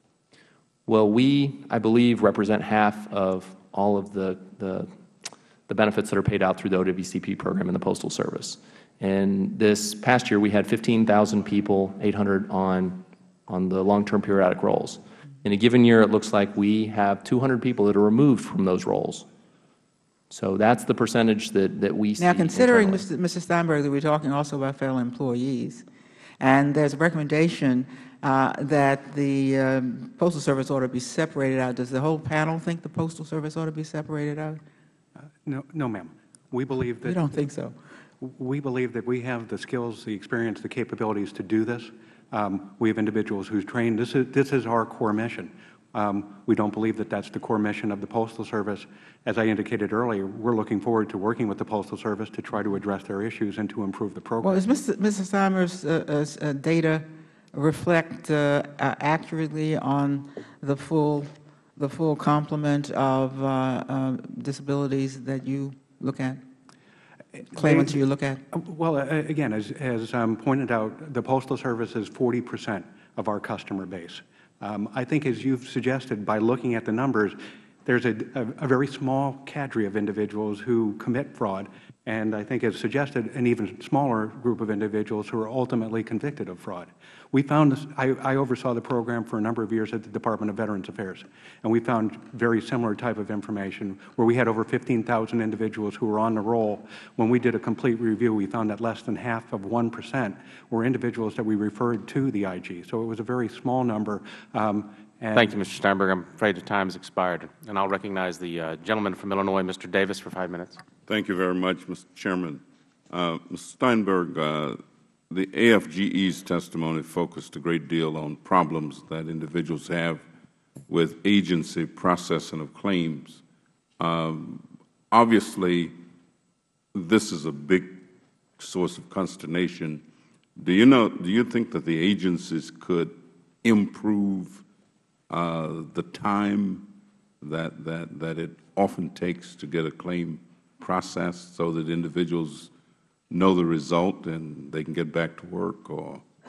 Well, we, I believe, represent half of all of the, the, the benefits that are paid out through the OWCP program in the Postal Service. And this past year, we had 15,000 people, 800 on, on the long-term periodic rolls. In a given year, it looks like we have 200 people that are removed from those roles. So that's the percentage that, that we see. Now, considering, internally. Mr. Mrs. Steinberg, that we're talking also about federal employees, and there's a recommendation uh, that the um, Postal Service ought to be separated out, does the whole panel think the Postal Service ought to be separated out? No, no, ma'am. We believe that. You don't think so? We believe that we have the skills, the experience, the capabilities to do this. Um, we have individuals who's trained. This is, this is our core mission. Um, we don't believe that that's the core mission of the Postal Service. As I indicated earlier, we're looking forward to working with the Postal Service to try to address their issues and to improve the program. Well, is Mr. Mrs. Steimer's uh, uh, uh, data reflect uh, accurately on the full, the full complement of uh, uh, disabilities that you look at? Claimants you look at? Well, again, as, as um, pointed out, the Postal Service is 40 percent of our customer base. Um, I think, as you've suggested, by looking at the numbers, there's a, a, a very small cadre of individuals who commit fraud and I think has suggested an even smaller group of individuals who are ultimately convicted of fraud. We found this, I, I oversaw the program for a number of years at the Department of Veterans Affairs, and we found very similar type of information where we had over 15,000 individuals who were on the roll. When we did a complete review, we found that less than half of 1 percent were individuals that we referred to the IG. So it was a very small number. Um, Thank you, Mr. Steinberg. I'm afraid the time has expired. And I'll recognize the uh, gentleman from Illinois, Mr. Davis, for five minutes. Thank you very much, Mr. Chairman. Uh, Mr. Steinberg, uh, the AFGE's testimony focused a great deal on problems that individuals have with agency processing of claims. Um, obviously, this is a big source of consternation. Do you know? Do you think that the agencies could improve uh, the time that that that it often takes to get a claim processed, so that individuals know the result and they can get back to work, or